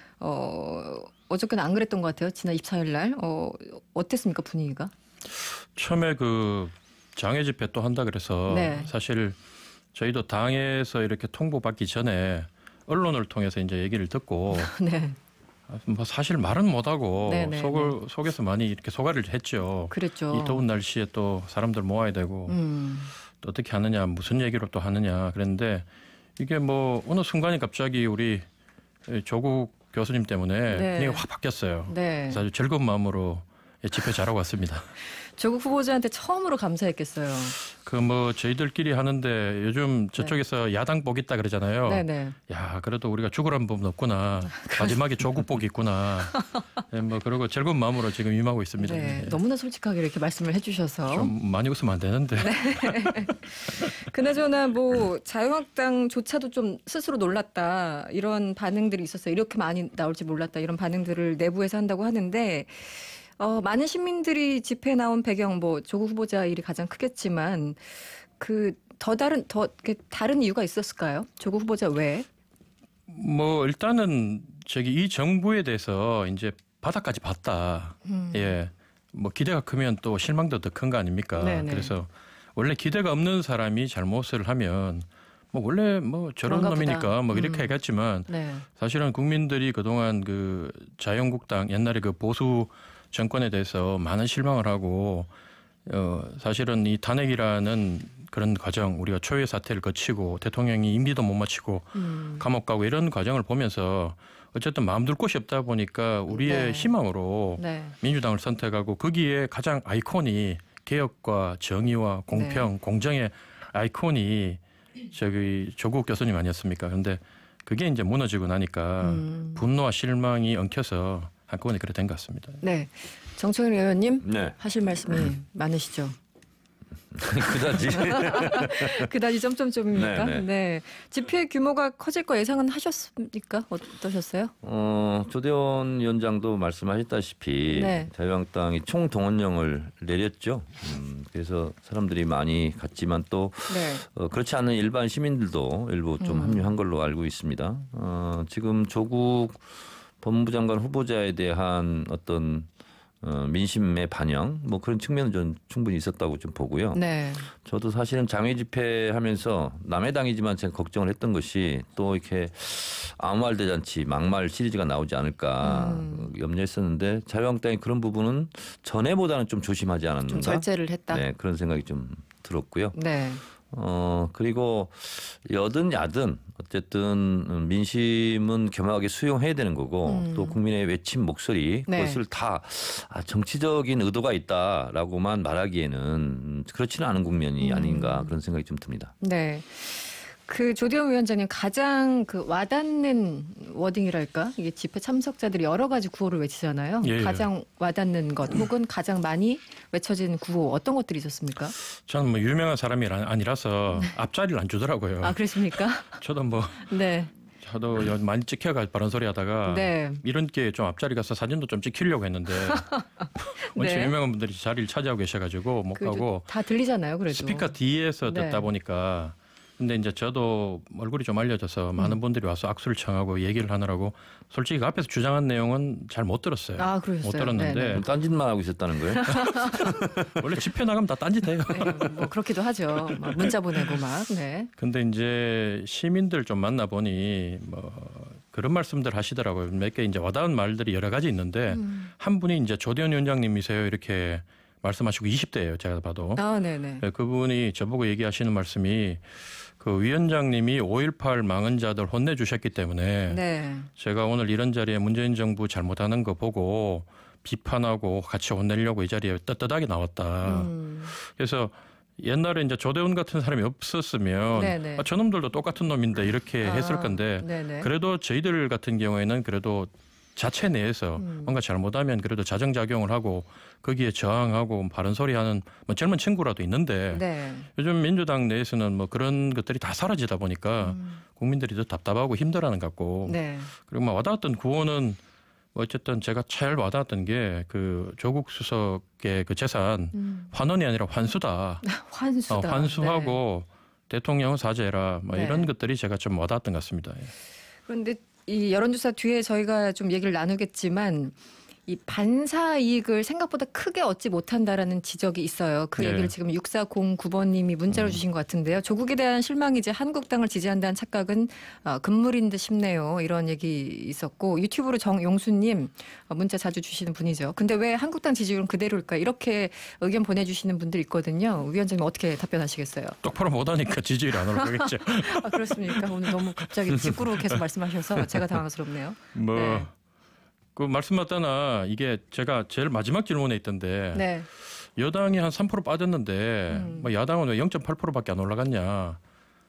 어 어저께는 안 그랬던 것 같아요. 지난 24일 날. 어 어땠습니까 분위기가? 처음에 그 장애 집회 또 한다 그래서 네. 사실 저희도 당에서 이렇게 통보받기 전에 언론을 통해서 이제 얘기를 듣고 네, 뭐 사실 말은 못하고 네, 네, 속을 속에서 많이 이렇게 소가리를 했죠. 그랬죠. 이 더운 날씨에 또 사람들 모아야 되고 음, 또 어떻게 하느냐 무슨 얘기로 또 하느냐 그랬는데 이게 뭐 어느 순간에 갑자기 우리 조국 교수님 때문에 네. 분위기가 확 바뀌었어요. 네. 그래서 아주 즐거운 마음으로 집회 잘하고 왔습니다. 조국 후보자한테 처음으로 감사했겠어요. 그 뭐 저희들끼리 하는데 요즘 저쪽에서 야당 복 있다 그러잖아요. 네, 네. 야 그래도 우리가 죽으란 법 없구나. 마지막에 조국 복이 있구나. 네, 뭐 그러고 즐거운 마음으로 지금 임하고 있습니다. 네, 네. 너무나 솔직하게 이렇게 말씀을 해주셔서 좀 많이 웃으면 안 되는데. 네. 그나저나 뭐 자유한국당조차도 좀 스스로 놀랐다 이런 반응들이 있었어요. 이렇게 많이 나올지 몰랐다 이런 반응들을 내부에서 한다고 하는데 어, 많은 시민들이 집회에 나온 배경 뭐 조국 후보자 일이 가장 크겠지만 그 더 다른 더 다른 이유가 있었을까요? 조국 후보자 외에? 뭐 일단은 저기 이 정부에 대해서 이제 바닥까지 봤다. 음. 예. 뭐 기대가 크면 또 실망도 더 큰 거 아닙니까? 네네. 그래서 원래 기대가 없는 사람이 잘못을 하면 뭐 원래 뭐 저런 놈이니까 보다. 뭐 이렇게 음. 얘기했지만 네. 사실은 국민들이 그동안 그 자유한국당 옛날에 그 보수 정권에 대해서 많은 실망을 하고 어 사실은 이 탄핵이라는 그런 과정 우리가 초유의 사태를 거치고 대통령이 임기도 못 마치고 음. 감옥 가고 이런 과정을 보면서 어쨌든 마음 둘 곳이 없다 보니까 우리의 네. 희망으로 네. 민주당을 선택하고 거기에 가장 아이콘이 개혁과 정의와 공평, 네. 공정의 아이콘이 저기 조국 교수님 아니었습니까? 근데 그게 이제 무너지고 나니까 음. 분노와 실망이 엉켜서 한꺼번에 그래 된 것 같습니다. 네. 정청일 의원님 네, 하실 말씀이 많으시죠? 그다지. 그다지 점점점입니까? 네, 네. 집회 규모가 커질 거 예상은 하셨습니까? 어떠셨어요? 어, 조대원 위원장도 말씀하셨다시피 네. 자유한국당이 총 동원령을 내렸죠. 음, 그래서 사람들이 많이 갔지만 또 네. 어, 그렇지 않은 일반 시민들도 일부 좀 음. 합류한 걸로 알고 있습니다. 어, 지금 조국 법무부 장관 후보자에 대한 어떤 어, 민심의 반영 뭐 그런 측면은 좀 충분히 있었다고 좀 보고요. 네. 저도 사실은 장외 집회하면서 남의 당이지만 제가 걱정을 했던 것이 또 이렇게 아무 말 대잔치 막말 시리즈가 나오지 않을까 음. 염려했었는데 자유한국당이 그런 부분은 전에보다는 좀 조심하지 좀 않았는가 절제를 했다. 네 그런 생각이 좀 들었고요. 네. 어 그리고 여든 야든 어쨌든 음, 민심은 겸허하게 수용해야 되는 거고 음. 또 국민의 외친 목소리 네. 그것을 다 아, 정치적인 의도가 있다라고만 말하기에는 음, 그렇지는 않은 국면이 음. 아닌가 그런 생각이 좀 듭니다. 네. 그 조대원 위원장님 가장 그 와닿는 워딩이랄까 이게 집회 참석자들이 여러 가지 구호를 외치잖아요. 예, 예. 가장 와닿는 것 혹은 가장 많이 외쳐진 구호 어떤 것들이 있었습니까? 저는 뭐 유명한 사람이 아니라서 앞자리를 안 주더라고요. 네. 아 그렇습니까? 저도 뭐 네. 저도 여- 많이 찍혀가 바른 소리 하다가 네. 이런 게 좀 앞자리 가서 사진도 좀 찍히려고 했는데 원체 네. 유명한 분들이 자리를 차지하고 계셔가지고 못 그래도 가고 다 들리잖아요. 그래도 스피커 뒤에서 네. 듣다 보니까 근데 이제 저도 얼굴이 좀 알려져서 음. 많은 분들이 와서 악수를 청하고 얘기를 하느라고 솔직히 그 앞에서 주장한 내용은 잘 못 들었어요. 아 그러셨어요. 못 들었는데 네네. 그럼 딴짓만 하고 있었다는 거예요? 원래 집회 나가면 다 딴짓해요. 네, 뭐 그렇기도 하죠. 막 문자 보내고 막. 네. 근데 이제 시민들 좀 만나 보니 뭐 그런 말씀들 하시더라고요. 몇 개 이제 와닿은 말들이 여러 가지 있는데 음. 한 분이 이제 조대현 위원장님이세요 이렇게 말씀하시고 20대예요. 제가 봐도 아 네네. 네, 그분이 저보고 얘기하시는 말씀이 그 위원장님이 5.18 망은 자들 혼내주셨기 때문에 네. 제가 오늘 이런 자리에 문재인 정부 잘못하는 거 보고 비판하고 같이 혼내려고 이 자리에 떳떳하게 나왔다. 음. 그래서 옛날에 이제 조대훈 같은 사람이 없었으면 네네. 아, 저놈들도 똑같은 놈인데 이렇게 아, 했을 건데 네네. 그래도 저희들 같은 경우에는 그래도 자체 내에서 음. 뭔가 잘못하면 그래도 자정작용을 하고 거기에 저항하고 바른 소리 하는 뭐 젊은 친구라도 있는데 네. 요즘 민주당 내에서는 뭐 그런 것들이 다 사라지다 보니까 음. 국민들이 더 답답하고 힘들어하는 것 같고 네. 그리고 뭐 와닿았던 구호는 뭐 어쨌든 제가 제일 와닿았던 게 그 조국 수석의 그 재산 음. 환원이 아니라 환수다. 환수다. 어, 네. 환수하고 대통령 사죄라 뭐 네. 이런 것들이 제가 좀 와닿았던 것 같습니다. 예. 그런데 이 여론조사 뒤에 저희가 좀 얘기를 나누겠지만 이 반사 이익을 생각보다 크게 얻지 못한다라는 지적이 있어요. 그 네. 얘기를 지금 6409번님이 문자로 음. 주신 것 같은데요. 조국에 대한 실망이지 한국당을 지지한다는 착각은 어, 금물인 듯 싶네요. 이런 얘기 있었고 유튜브로 정용수님 어, 문자 자주 주시는 분이죠. 근데 왜 한국당 지지율은 그대로일까? 이렇게 의견 보내주시는 분들 있거든요. 위원장님 어떻게 답변하시겠어요? 똑바로 못하니까 지지율이 안 올라가겠죠. 아, 그렇습니까? 오늘 너무 갑자기 직구로 계속 말씀하셔서 제가 당황스럽네요. 뭐. 네. 그 말씀마다나 이게 제가 제일 마지막 질문에 있던데 네. 여당이 한 3% 빠졌는데 음. 뭐 야당은 왜 0.8%밖에 안 올라갔냐?